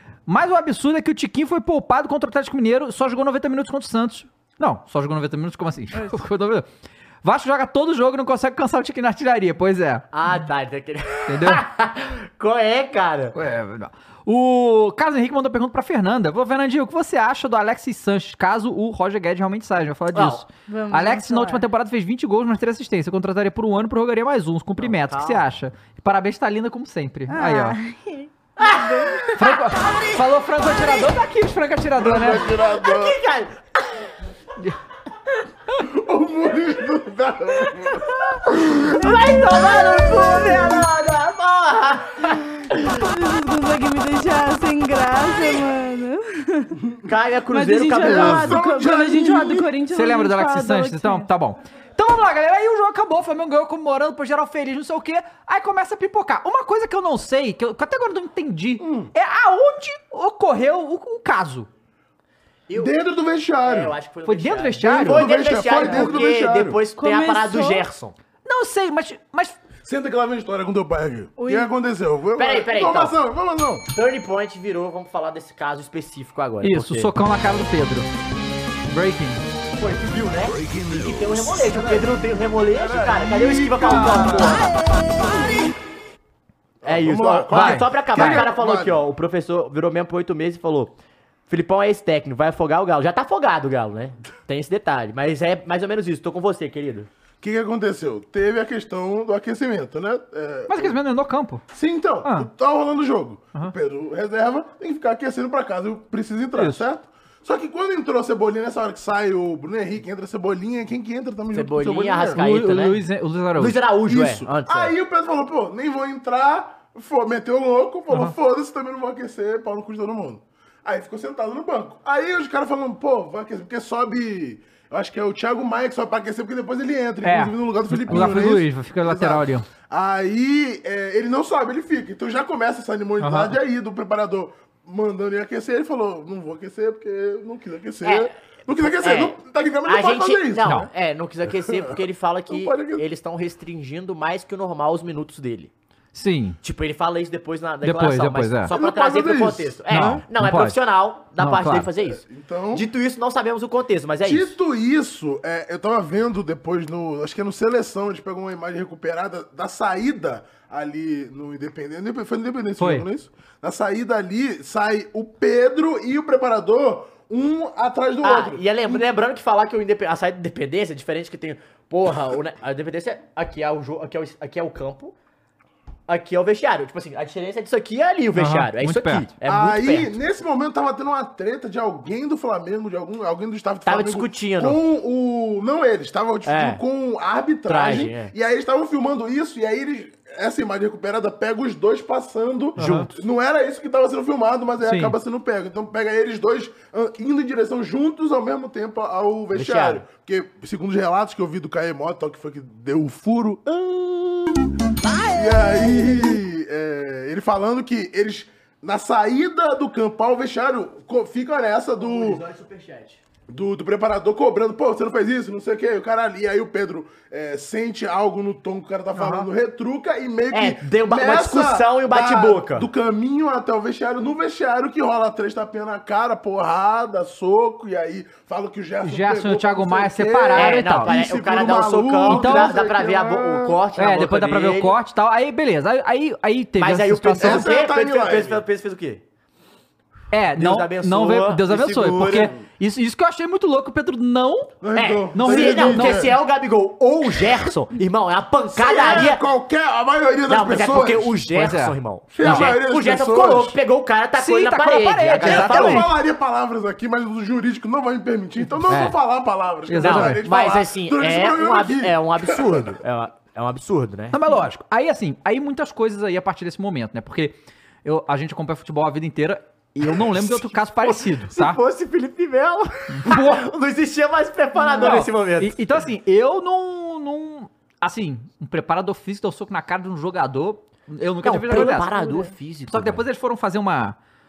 Mas o absurdo é que o Tiquinho foi poupado contra o Atlético Mineiro, só jogou 90 minutos contra o Santos. Não, só jogou 90 minutos, como assim? É Jogou 90 minutos. Vasco joga todo jogo e não consegue cansar o Tiquinho na artilharia, pois é. Ah, tá. Ele tá querendo... Entendeu? Qual é, cara? Ué, não. O Carlos Henrique mandou pergunta pra Fernanda. Ô, Fernandinho, o que você acha do Alexis Sanches, caso o Roger Guedes realmente saia? A gente vai falar Não. disso. Vamos, Alex, vamos na falar. última temporada, fez 20 gols, mas 3 assistências. Eu contrataria por um ano e prorrogaria mais um. Cumpri Não, metas. O que você calma. Ah. acha? Parabéns, tá linda como sempre. Aí, ó. Ai. Franco- Falou franco atirador, tá aqui os franco atirador, né? Vai tirar a bola. Ih, cara, O mundo da. Vai tomar no cu, Fernanda! Porra! Vocês conseguem me deixar sem graça, mano. Caia Mas a é Cruzeiro é gente é vai falar cabuloso. do, Co- quando a gente fala do Corinthians... Você a lembra gente do Alexis fala Sanches? Então, tá bom. é Então vamos lá, galera. Aí o jogo acabou, o Flamengo ganhou comemorando, pô, geral feliz, não sei o quê. Aí começa a pipocar. Uma coisa que eu não sei, que eu que até agora não entendi, Hum. é aonde ocorreu o, o caso. Eu, Dentro do é, vestiário. eu acho que foi no Foi dentro do Foi vestiário? Foi dentro do vesti- vestiário, foi dentro do porque vestiário. depois tem a parada do Começou- Gerson. Não sei, mas, mas Senta que lá vem a história com teu pai aqui. O Ui. que aconteceu? Foi- Peraí, então. peraí, Informação, informação. Turning Point virou, vamos falar desse caso específico agora. Isso, porque socão na cara do Pedro. Breaking. Foi, viu, né? E que tem um remolejo. O Pedro não tem um remolejo, cara. Cadê o esquiva Falcão, porra? É isso, Vamos lá, ó, vai. vai. Só pra acabar, Quem o cara é? falou Vai. aqui, ó. O professor virou mesmo por oito meses e falou: Filipão é esse técnico, vai afogar o Galo. Já tá afogado o Galo, né? Tem esse detalhe. Mas é mais ou menos isso. Tô com você, querido. O que, que aconteceu? Teve a questão do aquecimento, né? É, Mas o aquecimento não é no campo. Sim, então, Ah. tá rolando o jogo. O Pedro reserva, tem que ficar aquecendo pra casa, eu preciso entrar, Isso. certo? Só que quando entrou a Cebolinha, nessa hora que sai o Bruno Henrique, entra a Cebolinha, quem que entra também Cebolinha, Arrascaeta. né? Lu- Caíto, o né? Luiz, o Luiz Araújo. Luiz Araújo, Isso. Ah, é. Antes, é. Aí o Pedro falou, pô, nem vou entrar, fô, meteu louco, falou, foda-se, também não vou aquecer, pau no cu de todo mundo. Aí ficou sentado no banco. Aí os caras falando, pô, vai aquecer, porque sobe... Eu acho que é o Thiago Maia que sobe pra aquecer, porque depois ele entra, É. inclusive no lugar do Felipe. No lugar do Luiz, fica lateral ali, ó. Aí é, ele não sobe, ele fica. Então já começa essa animosidade aí do preparador mandando ele aquecer. Ele falou: não vou aquecer porque eu não quis aquecer. É. não quis aquecer. É. Não, tá ligado? Mas não A pode gente- fazer isso. Não, né? é, não quis aquecer porque ele fala que Não pode aquecer. eles estão restringindo mais que o normal os minutos dele. Sim. Tipo, ele fala isso depois na Depois, declaração, depois, mas é. só Ele pra não trazer pode pro fazer isso. contexto. É, Não, não, não é pode. profissional da Não, parte claro. dele fazer isso. Então, Dito isso, não sabemos o contexto, mas é isso. dito isso, é, eu tava vendo depois no. Acho que é no Seleção, a gente pegou uma imagem recuperada da saída ali no Independente. Foi no Independente, Foi. esse jogo, não é isso? Na saída ali sai o Pedro e o preparador, um atrás do Ah, outro. e é lem- lembrando que falar que o indep- a saída de dependência é diferente que tem. Porra, o ne- a dependência aqui é o jogo, aqui, é o es- aqui é o campo, aqui é o vestiário. Tipo assim, a diferença disso aqui é ali o vestiário. é muito isso aqui. perto. É Aí, muito perto. nesse momento, tava tendo uma treta de alguém do Flamengo, de algum, alguém do staff do Tava Flamengo. discutindo. Com o. Não eles, tava discutindo É. com a arbitragem. Tragem, é. E aí eles estavam filmando isso, e aí eles. Essa imagem recuperada pega os dois passando Juntos. Não era isso que tava sendo filmado, mas aí Sim. acaba sendo pego. Então pega eles dois ah, indo em direção juntos ao mesmo tempo ao vestiário. Vestiário. Porque, segundo os relatos que eu vi do Caemó, tal, que foi que deu o furo. ah, E aí, é, ele falando que eles, na saída do campo ao vestiário, co- ficam nessa do, do, do preparador cobrando, pô, você não fez isso, não sei o quê, o cara ali, aí o Pedro é, sente algo no tom que o cara tá falando, retruca e meio que... É, deu uma- uma nessa discussão e da- um bate-boca. Do caminho até o vestiário, no vestiário que rola três tapinha na cara, porrada, soco, e aí fala que o Gerson Gerson e o Thiago não sei Maia o quê, separaram É, e tal. não, parece- o segura cara dá um maluco, socão, Então- dá, não sei dá pra o ver que a bo- lá. o corte na É, boca depois dá pra ver o dele. corte e tal. Aí, beleza. Aí, aí, aí teve Mas essa aí o Pedro situação. fez o Essa é quê? a O Pedro- o timeline. Pedro- o Pedro fez o quê? É, Deus não, abençoa, não veio, Deus me abençoe, segura. porque isso, isso que eu achei muito louco, o Pedro não... Não É, ajudou. não Sem vi, se, não, vídeo. porque se é o Gabigol ou o Gerson, irmão, é uma pancadaria. É, qualquer, a maioria das Não, mas é pessoas. porque o Gerson, é. irmão. Se a o Ger- maioria das o Gerson pessoas- ficou louco, pegou o cara, tacou Sim, ele na tacou na parede. parede, a galera exatamente. falou. Eu falaria palavras aqui, mas o jurídico não vai me permitir, então não É. vou falar palavras. que eu Exatamente. gostaria de Mas falar assim, durante esse é um, programa ab- aqui. é um absurdo. É, uma- é um absurdo, né? Não, mas lógico. Aí, assim, aí muitas coisas aí a partir desse momento, né? Porque eu, a gente acompanha futebol a vida inteira e eu não lembro de outro caso parecido, tá? fosse Felipe Melo, não existia mais preparador Não. E- então, assim, eu não, não. Assim, um preparador físico dá um soco na cara de um jogador. Eu nunca Não, tinha visto uma coisa dessa. É. preparador físico. Só que depois eles foram fazer uma,